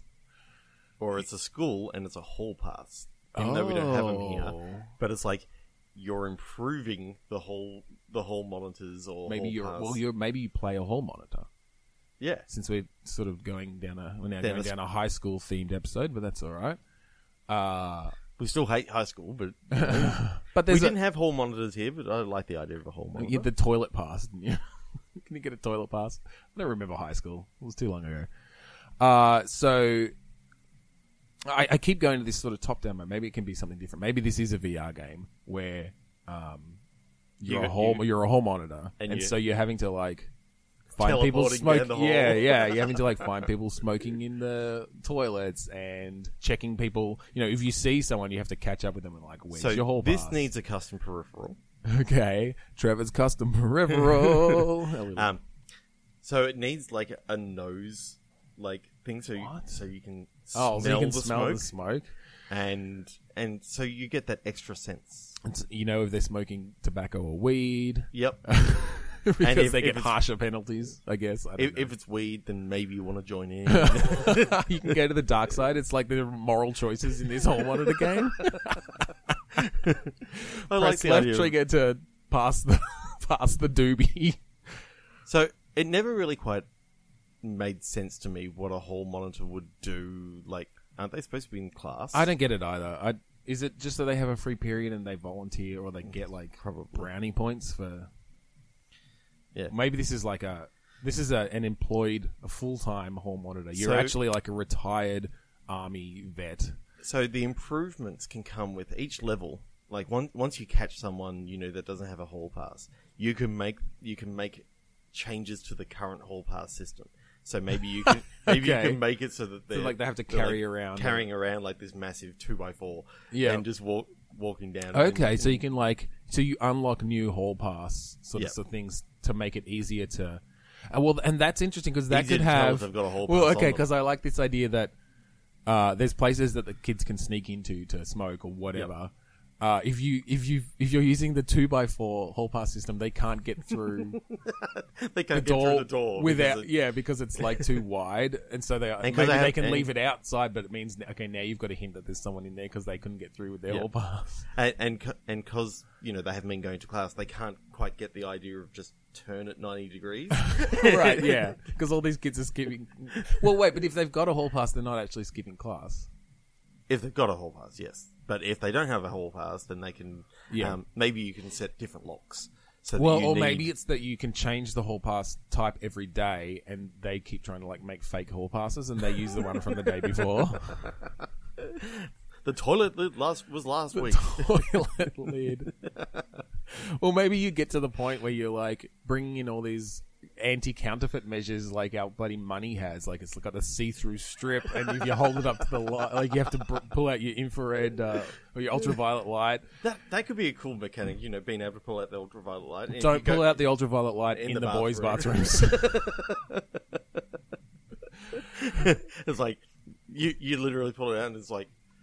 Or it's a school and it's a hall pass. Even though we don't have them here, Oh. but it's like you're improving the whole the whole monitors or maybe hall you're pass. well, you're maybe you play a whole monitor. yeah. since we're sort of going down a we're now Down going a down a high school themed episode, but that's all right. Uh, We still hate high school, but but we there's didn't have hall monitors here. But I like the idea of a hall a, monitor. you had the toilet pass, didn't you? Can you get a toilet pass? I don't remember high school; it was too long ago. Uh, so I, I keep going to this sort of top down, but maybe it can be something different. Maybe this is a VR game where um, you're You- a whole you- you, are a whole monitor, And and, you- so you're having to like. Find people Teleporting down the smoking. hall. Yeah, yeah. You're having to like find people smoking in the toilets and checking people. You know, if you see someone, you have to catch up with them and like, where's so your hall this pass? needs a custom peripheral. Okay, Trevor's custom peripheral. A little- Um, so it needs like a nose, like thing, so you, What? so you can smell, oh, so you can the, smell smoke the smoke. and and so you get that extra sense. It's- you know if they're smoking tobacco or weed, Yep. if- because they if get it's- harsher penalties. I guess. I don't if, know. if it's weed, then maybe you want to join in. you can go to the dark side. It's like the moral choices in this whole monitor game. I Press the left idea of- trigger to pass the pass the doobie. So it never really quite made sense to me what a hall monitor would do. Like, aren't they supposed to be in class? I don't get it either. I, is it just that they have a free period and they volunteer, or they get like brownie points for? Yeah. Maybe this is like a this is a, an employed, a full time hall monitor. You're So- actually like a retired army vet. So the improvements can come with each level. Like once once you catch someone, you know that doesn't have a hall pass. You can make you can make changes to the current hall pass system. So maybe you can maybe Okay. you can make it so that they like they have to carry around- carrying around like this massive two by four. Yeah. and just walk walking down. and Okay, so you can like so you unlock new hall pass sort Yeah. of, sort of things to make it easier to. Uh, well, and that's interesting because that Easier could to tell have. if they've got a hall well, pass on okay, them. because I like this idea that uh, there's places that the kids can sneak into to smoke or whatever. Uh, if you if you if you're using the two by four hall pass system, they can't get through they the can't get door, through the door without because it- yeah because it's like too wide, and so they 'cause maybe they they, have- can and- leave it outside, but it means okay now you've got a hint that there's someone in there because they couldn't get through with their Yeah. hall pass. and and c- and because you know they haven't been going to class, they can't quite get the idea of just turn at ninety degrees. right, yeah. Because all these kids are skipping. Well, wait, but if they've got a hall pass, they're not actually skipping class. If they've got a hall pass, yes. But if they don't have a hall pass, then they can. Yeah. Um, maybe you can set different locks. So that Well, you or need- maybe it's that you can change the hall pass type every day, and they keep trying to like make fake hall passes, and they use the one from the day before. the toilet lid last was last week. Toilet lid. well, maybe you get to the point where you're like bringing in all these anti-counterfeit measures, like our bloody money has. Like it's got a see-through strip, and if you hold it up to the light, like you have to br- pull out your infrared uh, or your ultraviolet light. that that could be a cool mechanic. You know, being able to pull out the ultraviolet light. and if you Don't go- pull out the ultraviolet light in, the the, boys' bathroom. bathrooms. It's like you you literally pull it out, and it's like